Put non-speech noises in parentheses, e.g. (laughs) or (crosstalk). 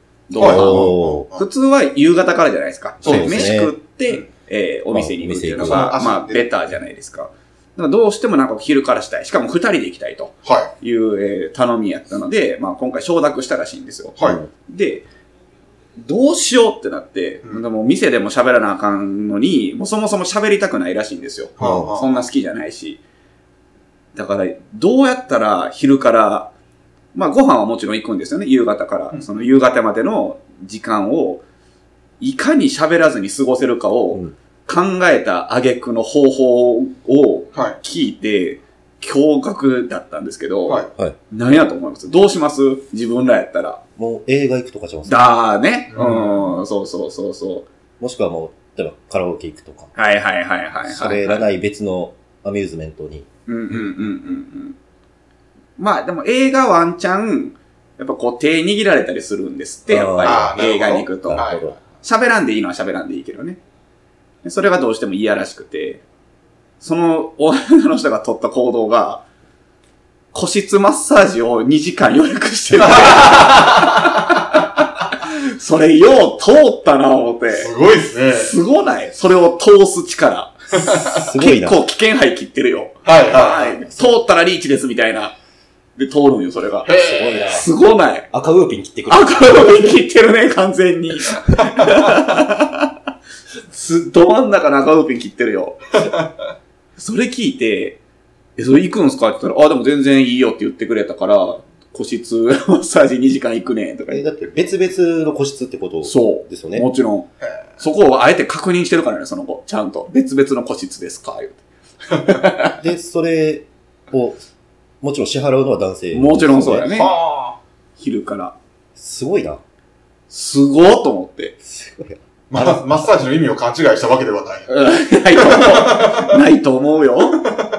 同はい伴を。おい。普通は夕方からじゃないですか。そうですね飯食っうて、えーお店に行くっていうのまあお店が、行くまあ、ベターじゃないですか。だからどうしてもなんか昼からしたい。しかも二人で行きたいとはいう、えー頼みやったので、まあ今回承諾したらしいんですよ。い。はい。で、どうしようってなって、うんでも店でも喋らなあかんのに、もうそもそも喋りたくないらしいんですよ。はあはあそんな好きじゃないし。だから、どうやったら昼から、まあご飯はもちろん行くんですよね、夕方から。うんその夕方までの時間を、いかに喋らずに過ごせるかうをん考えた挙句の方法をはい。聞いて、驚愕だったんですけど、はい何やと思いますどうします自分らやったら。もう映画行くとかじゃん。だーね。ううん、そうそうそうそう。もしくはもう、例えばカラオケ行くとか。はいはいはいはいはい。喋らない別のアミューズメントに。うんうんうんうんうん。まあでも映画ワンチャン、やっぱこう手握られたりするんですって、やっあぱーり映画に行くなとる。なるほど。喋らんでいいのは喋らんでいいけどね。でそれがどうしても嫌らしくて、その女の人が取った行動が、個室マッサージを2時間予約 (laughs) してる。それよう通ったな思って。すごいですね。すごないそれを通す力。すごい結な。構危険牌切ってるよ。はい。はい。通ったらリーチですみたいな。で、通るんよ、それが。へすごいな。すご (laughs) ない。赤ウーピン切ってくる。あ、これも切ってるね、完全に。す、ど真ん中の赤ウーピン切ってるよ。それ聞いて、え、それ行くんすかって言ったら、あ、でも全然いいよって言ってくれたから、個室マッサージ2時間行くねんとかえ、言っだって別々の個室ってことて。そう。ですよね。もちろんへ。そこをあえて確認してるからね、その子。ちゃんと。別々の個室ですか言うで、それを、もちろん支払うのは男性。てもちろんそうだよね。はあ。昼から。すごいな。すごーと思って。 (laughs) すごいな。まだマッサージの意味を勘違いしたわけではない。うんないと思う。ないと思うよ。